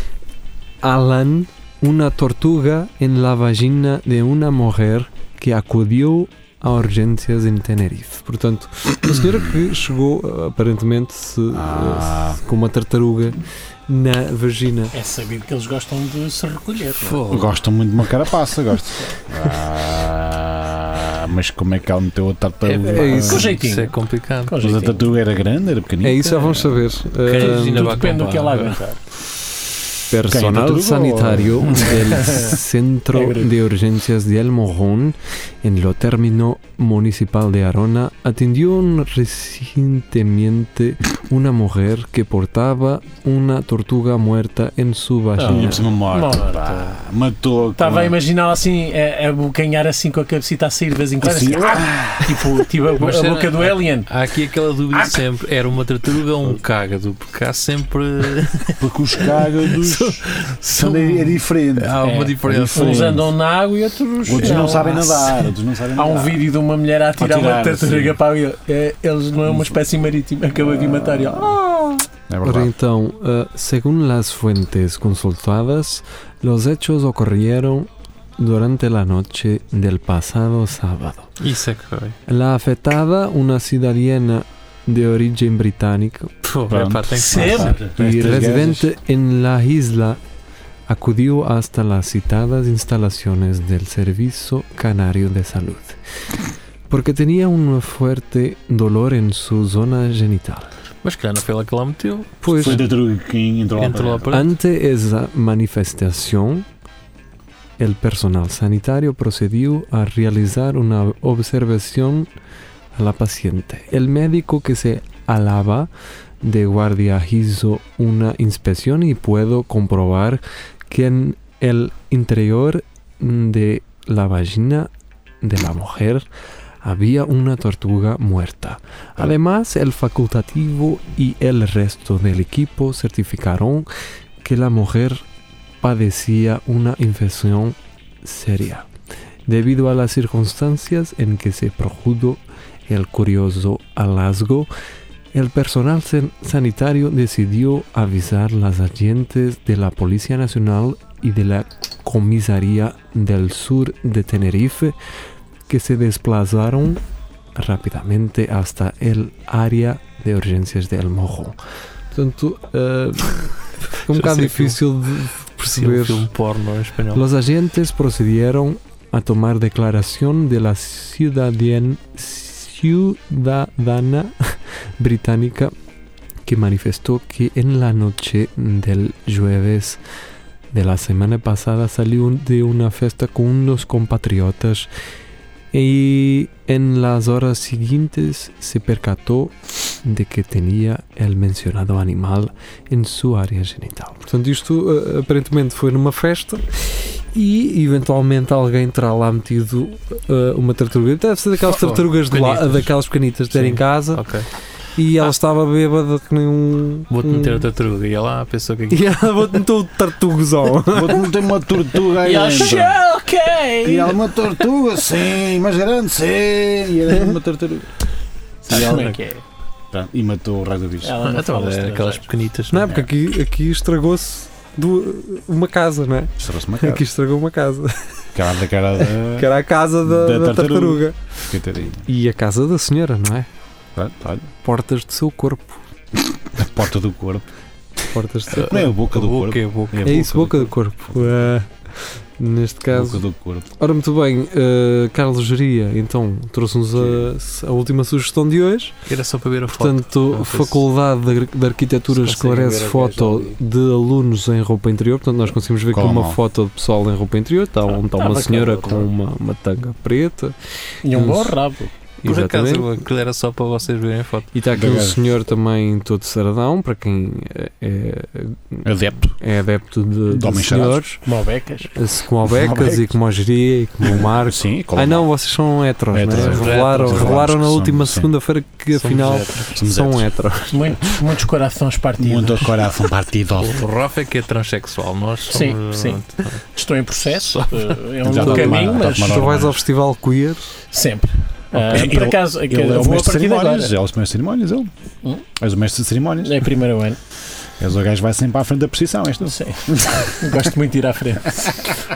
Alan, uma tortuga en la vagina de uma mulher que acudiu a urgências em Tenerife. Portanto, uma senhora que chegou eh, aparentemente se, eh, Ah. se- com uma tartaruga na vagina. É sabido que eles gostam de se recolher. não é? Gosto muito de uma carapaça, gosto. Ah, mas como é que ela meteu a tartaruga? É- é isso. Com jeitinho. Isso é complicado. Com Mas a jeitinho. tartaruga era grande, era pequenina. É isso, já vamos saber. Quem Eh, ainda Tudo vai depende do que é ela acabar. aguentar. Quem, Personal Tortuga sanitario ou- del Centro Negro. de Urgencias de El Morrón, en lo término municipal de Arona, atendió un- recientemente una mujer que portaba una tortuga muerta en su vagina. Tinha por cima morta. Morta. pá. Matou. Estava a imaginá-la Tá assim, a, a bocanhar assim com a cabecita a sair de vez em quando. Assim, Assim, ah! tipo, tipo a, Mas é- a será- boca do Alien. Há aqui aquela dúvida sempre: era uma tartaruga ou um cágado? Porque há sempre. Porque os cágados são- é diferente. Há uma É, diferença. Uns diferente. andam na água e outros. Outros não Há- sabem nadar. Outros não sabem Há um nadar. vídeo de uma mulher a tirar uma tirar, tartaruga sim. para a água. É, Eles não é uma espécie marítima. Acabou de matar. e ela, Ah, É Ora, verdade. então, eh, según las fuentes consultadas, los hechos ocurrieron durante la noche del pasado sábado. Isso é que foi. La afectada, una ciudadana de origen británico, Pô, Pronto. epá, tem que passar. Sempre. y Estas residente en la isla acudió hasta las citadas instalaciones del Servicio Canario de Salud porque tenía un fuerte dolor en su zona genital. Mas calhar não foi lá que ela meteu. Pues Foi a tartaruga que entrou lá. Entrou lá para para ante esa manifestación, el personal sanitario procedió a realizar una observación a la paciente. El médico que se alaba de guardia hizo una inspección y puedo comprobar que en el interior de la vagina de la mujer había una tortuga muerta. Además, el facultativo y el resto del equipo certificaron que la mujer padecía una infección seria, debido a las circunstancias en que se produjo el curioso hallazgo. El personal sen- sanitario decidió avisar las agentes de la Policía Nacional y de la Comisaría del Sur de Tenerife que se desplazaron rápidamente hasta el área de urgencias de El Mojo. Portanto, eh, é um Já bocado sei que difícil de parecia um perceber. filme porno em espanhol. Los agentes procedieron a tomar declaración de la ciudadien- ciudadana británica que manifestó que en la noche del jueves de la semana pasada salió un- de una fiesta con unos compatriotas y en las horas siguientes se percató de que tenía el mencionado animal em sua área genital. Portanto, isto eh, aparentemente foi numa festa e eventualmente alguém terá lá metido eh, uma tartaruga. Deve ser daquelas Oh, tartarugas de lá, pequenitas. daquelas pequenitas Ah. de ter em Sim. casa Ok. e ela estava bêbada que nem um. Vou-te um... meter a tartaruga. E ela ah, pensou que aqui. E ela vou-te meter o tartugozão. Vou-te meter uma tortuga aí dentro. é. E ok! ela uma tortuga, sim, mas grande, sim. E era uma tortuga. Sabe E como ela- é que é? Pronto, e matou o raio do bicho. Ela Ah, não então, fala era estrangeiros. aquelas pequenitas. não é? Porque aqui, aqui estragou-se du- uma casa, não é? Estrou-se uma cara. Aqui estragou uma casa. Cara da cara Que da. era a casa da, Da da tartaruga. Coitadinha. E a casa da senhora, não é? Pronto, olha. Portas do seu corpo. A porta do corpo. Portas do seu corpo. Não é a boca A do corpo. boca é a boca. É isso, boca do corpo. Ah, neste Boca caso. do corpo. Ora, muito bem, ah, Carlos Geria, então, trouxe-nos a, a última sugestão de hoje. Era só para ver a foto. Portanto, Não sei se- Faculdade de Ar- de Arquitetura se conseguem esclarece ver o que é foto já de alunos em roupa interior. Portanto, nós conseguimos ver aqui Como? uma foto de pessoal em roupa interior. Está, um- está uma bacana, senhora tá. com uma, uma tanga preta. E um bom Uns- rabo. Por exatamente. acaso, aquilo era só para vocês verem a foto. E está aqui Da um gaja. senhor também todo saradão, para quem é- é, Adepto. é adepto de, De de homens senhores, Malbecas. se como o Becas e como o Geria e como o Marco. Sim, Ah não, vocês são heteros, Heteros, não é? heteros, Revelaram, heteros, revelaram que na são, última sim. segunda-feira que afinal eh, são heteros. Muitos, muitos corações partidos. Muito coração partido. O Rafa é que é transexual. Nós Sim, somos. eh, sim. Estou em processo. eh, É um Já está longo caminho, tomado, mas está tomado. Tu vais ao festival queer sempre. Ah, Ok. por Ele- acaso, Ele é o vou a mestre de partir de cerimónias. agora. É o mestre de cerimónias, ele. Hum? És o mestre de cerimónias. É primeiro ano. É. És o gajo que vai sempre à frente da precisão. És tu. Sim. Gosto muito de ir à frente.